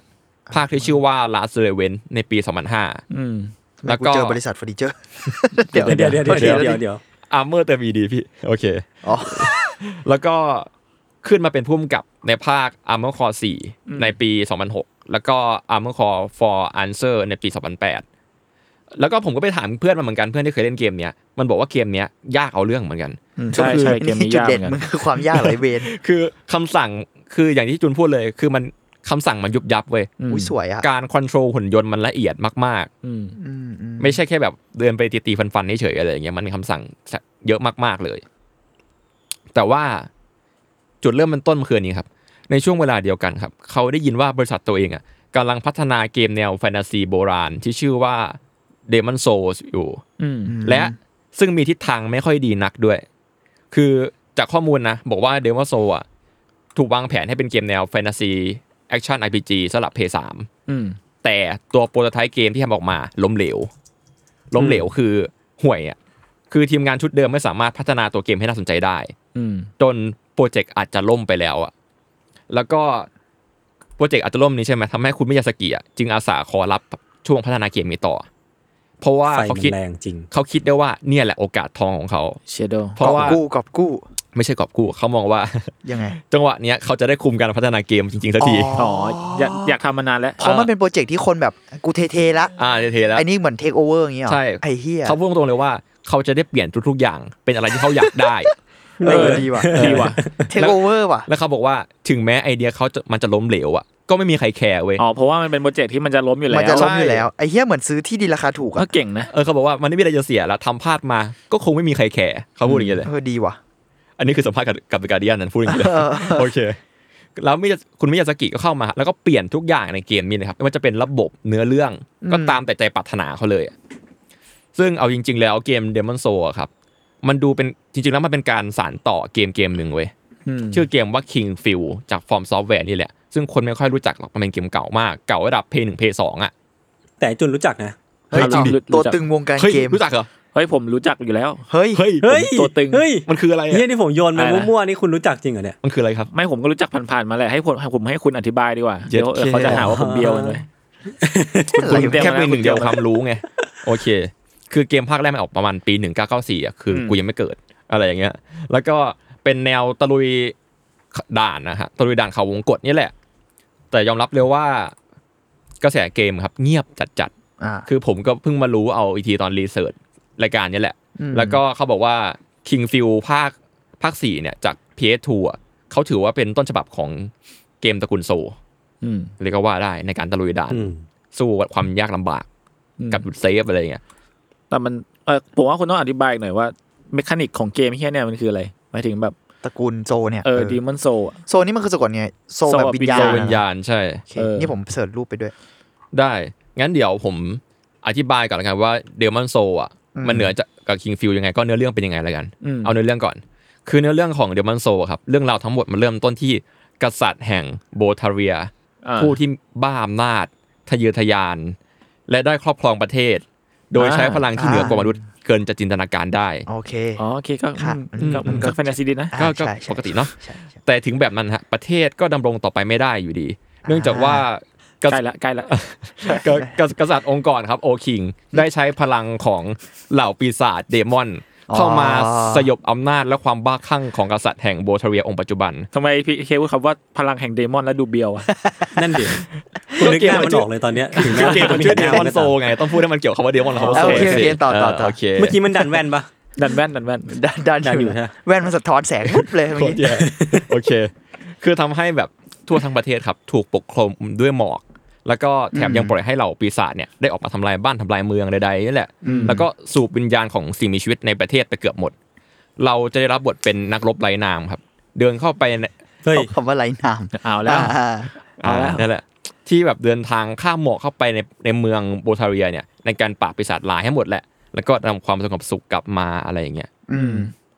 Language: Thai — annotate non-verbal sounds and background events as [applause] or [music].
ภาคที่ชื่อว่า Last r e v e n ในปี 2005 อืม แล้ แล้ว วก็ เจอบริษัทเฟอร์นิเจอร์ เดี๋ยวเดี๋ยวเดี๋ยวเดี๋ยวเดี๋ยวเดี๋ยว Armor เติมดีพี่ โอเค อ๋อ [laughs] แล้วก็ขึ้นมาเป็นผู้กำกับในภาค Armor Core 4 ในปี 2006 แล้วก็ Armor Core for Answer ในปี 2008 แล้วก็ผมก็ไปถามเพื่อนมาเหมือนกันเพื่อนที่เคยเล่นเกมเนี้ยมันบอกว่าเกมเนี้ยยากเอาเรื่องเหมือนกัน อืมใช่ ก็คือ ใช่เกมนี้ จุด ยาก เด่หนมือ มัน น กัน คือความยากหลายเวน คือคำสั่งคืออย่างที่จุนพูดเลย คือมันคำสั่งมันยุบยับเว้ย อืม อุ้ยสวยอ่ะ การคอนโทรลหุ่นยนต์มันละเอียดมาก อืม อืมอืม ๆ ไม่ใช่แค่แบบเดินไปตีตีๆฟันๆเฉยๆอะไรอย่างเงี้ยมันมีคำสั่งเยอะมากๆเลย แต่ว่าจุดเริ่มมันต้นมันคืออนนี้ครับ ในช่วงเวลาเดียวกันครับ เขาได้ยินว่าบริษัทตัวเองอ่ะกำลังพัฒนาเกมแนวแฟนตาซีโบราณที่ชื่อว่า Demon Souls อยู่ อืม และซึ่งมีทิศทางไม่ค่อยดีนักด้วย คือจากข้อมูลนะ บอกว่า Demon Souls อ่ะถูกวางแผนให้เป็นเกมแนวแฟนตาซีแอคชั่น RPG สำหรับ PS3 อืม แต่ตัวโปรโตไทป์เกมที่ทำออกมาล้มเหลว ล้มเหลวคือห่วยอ่ะคือทีมงานชุดเดิมไม่สามารถพัฒนาตัวเกมให้น่าสนใจได้ อืม จนโปรเจกต์อาจจะล่มไปแล้วอะแล้วก็โปรเจกต์อาจจะล่มนี้ใช่ไหมทำให้คุณมิยาสกิอะจึงอาสาขอรับช่วงพัฒนาเกมนี้ต่อ เพราะว่า ไฟ เขา มั คิด นแรงจริง เขาคิดได้ว่าเนี่ยแหละโอกาสทองของเขา เชโด เพราะว่า กอบกู้กอบกู้ ไม่ใช่กอบกู้เขามองว่า [laughs] ยังไง จังหวะเนี้ยเขาจะได้คุมการพัฒนาเกมจริงๆสักที อ๋ออยากอยากทำมานานแล้ว เพราะมันเป็นโปรเจกต์ที่คนแบบกูเทๆละ อ่าเทแล้ว ไอ้นี่เหมือนเทคโอเวอร์อย่างเงี้ยหรอ ใช่ ไอ้เฮีย เขาพูดตรงๆเลยว่าเขาจะได้เปลี่ยนทุกๆอย่างเป็นอะไรที่เขาอยากได้ เออดีว่ะ ดี [laughs] ว่ะ เทคโอเวอร์ว่ะ แล้วเขาบอกว่าถึงแม้ไอเดียเขาจะมันจะล้มเหลวอะก็ไม่มีใครแคร์เว้ย อ๋อเพราะว่ามันเป็นโปรเจกต์ที่มันจะล้มอยู่แล้ว มันจะล้ม ใช่ อยู่แล้วไอ้เฮียเหมือนซื้อที่ดินราคาถูก ก็ อะ เก่งนะ เออเขาบอกว่ามันไม่มีอะไรจะเสียแล้วทำพลาดมาก็คงไม่มีใครแคร์เขาพูดอย่างเงี้ยเลย เออดีว่ะ อันนี้คือสัมภาษณ์กับกับการ์เดียนนั้นพูดอย่างนี้ [laughs] เลย โอเค แล้วมิยาคุณมิยาสกิก็เข้ามา แล้วก็เปลี่ยนทุกอย่างในเกมนี้นะครับไม่ว่าจะเป็นระบบเนื้อเรื่องก็ตามแต่ใจปรารถนาเขาเลยอะซึ่งเอาจริง ๆ แล้วเกม Demon Soul อะครับ มันดูเป็นจริง ๆ แล้วมันเป็นการสานต่อเกมเกมหนึ่งเว้ย ม ชื่อเกมว่า King f i e l จาก Form Software นี่แหละ ซึ่งคนไม่ค่อยรู้จักหรอกมันเป็นเกมเก่ามาก เก่าระดับ Play 1 Play 2อ่ะ แต่จุนรู้จักนะ เฮ้ยจริงดิ รู้ ตัว รู้จัก ตึงวงการ เฮ้ย เกม รู้จักเหรอ เฮ้ยผมรู้จักอยู่แล้ว เฮ้ย เฮ้ย เฮ้ย ผมตัวตึง เฮ้ย มันคืออะไรอะ เนี่ยที่ผมโยนมา อะไรนะ มั่วๆนี่คุณรู้จักจริงเหรอเนี่ย มันคืออะไรครับ ไม่ผมก็รู้จักผ่านๆมาแหละให้ผมให้ผมให้คุณอธิบายดีกว่า เย็ด เดี๋ยวเออ เข้ เขาจะหาว่าผมเบียวเลย อะไร คุณ อยู่ เตรียม แค่ มา ปี แล้ว หนึ่งเดียว คุณเตรียมมา ความรู้ไง โอเค คือเกมภาคแรกมันออกประมาณปี 1994อ่ะคืออ ม กูยังไม่เกิดอะไรอย่างเงี้ย แล้วก็เป็นแนวตะลุยด่านนะฮะตะลุยด่านเขาวงกฏนี่แหละ แต่ยอมรับเลยว่ากระแสเกมครับ เงียบจัด อ่า ๆ คือผมก็เพิ่งมารู้เอาอีกทีตอนรีเสิร์ชรายการนี้แหละ อืม แล้วก็เขาบอกว่า King f i e l ภาคภาค4เนี่ยจาก PS2 อะเขาถือว่าเป็นต้นฉบับของเกมตระกูลโซล อืม เรียกก็ว่าได้ในการตะลุยด่าน อืม สู้กับความยากลำบาก อืม กับหยุดเซฟอะไรอย่างเงี้ย แต่มันเออผมว่าคุณต้องอธิบายหน่อยว่าเมคานิกของเกมเฮียเนี่ยมันคืออะไรหมายถึงแบบ ตระกูลโซเนี่ย เออ เออ ดีมอนโซ โซนี่มันคือสะกดไงโซ โซ แบบวิญญาณ โซ แบบ วิญญาณใช่ โอเค เออ นี่ผมเสิร์ชรูปไปด้วย ได้ งั้นเดี๋ยวผมอธิบายก่อนละกันว่าเดมอนโซอ่ะ อืม มันเหนือจากกับคิงฟิลยังไง ก็เนื้อเรื่องเป็นยังไงละกัน อืม เอาเนื้อเรื่องก่อน คือเนื้อเรื่องของเดมอนโซครับ เรื่องราวทั้งหมดมันเริ่มต้นที่กษัตริย์แห่งโบทาเรีย อ่า ผู้ที่บ้าอำนาจทะเยอทะยาน และได้ครอบครองประเทศ โดย อ่า ใช้พลังที่เหนือกว่ามนุษย์เกินจะจินตนาการได้ โอเค อ๋อโอเคก็ ค่ะ อืม มันก็ ก็ มันก็ ก็แฟนตาซีดีนะ อ่า ก็ก็ ใช่ใช่ ปกติเนอะ ใช่ใช่ แต่ถึงแบบนั้นฮะประเทศก็ดำรงต่อไปไม่ได้อยู่ดี เนื่องจากว่า ใกล้ละใกล้ละ [laughs] กกกษัตริย์องค์กรครับโอคิง ได้ใช้พลังของเหล่าปีศาจเดมอน อ๋อ เข้ามาสยบอำนาจและความบ้าคลั่งของกษัตริย์แห่งโบทาเรียองค์ปัจจุบัน ทำไมพี่เคพูดคำว่าพลังแห่งเดมอนแล้วดูเบียวอะ [laughs] นั่นเดี๋ยวคุณนึกหน้ามันออกเลยตอนเนี้ยถึงหน้า เกมมันชื่อเด หาม อนโซไง ต้องพูดให้มันเกี่ยวคำว่าเดมอนเขา โอเคโอเคต่อต่อต่อ โอเค เมื่อกี้มันดันแว่นปะ ดันแว่นดันแว่น ด้านด้าน ด้าน อ อยู่ ยู่ ฮะ แว่นมันสะท้อนแสง [laughs] ปุ๊บเลยเมื่อ โคตร กี้ แย่โอเค คือทำให้แบบทั่วทั้งประเทศครับ ถูกปกคลุมด้วยหมอก แล้วก็แถมยังปล่อยให้เหล่าปีศาจเนี่ยได้ออกมาทำลายบ้านทำลายเมืองใดๆนี่แหละ แล้วก็สูบวิญญาณของสิ่งมีชีวิตในประเทศไปเกือบหมด เราจะได้รับบทเป็นนักรบไร้นามครับ เดินเข้าไปใน เฮ้ย เอาคำว่าไรนาม เอาแล้ว อ่า อ่านั่นแหละที่แบบเดินทางข้ามหมอกเข้าไปในในเมืองโบทาเรียเนี่ยในการปราบปีศาจร้ายให้หมดแหละ แล้วก็นำความสงบสุขกลับมาอะไรอย่างเงี้ย อืม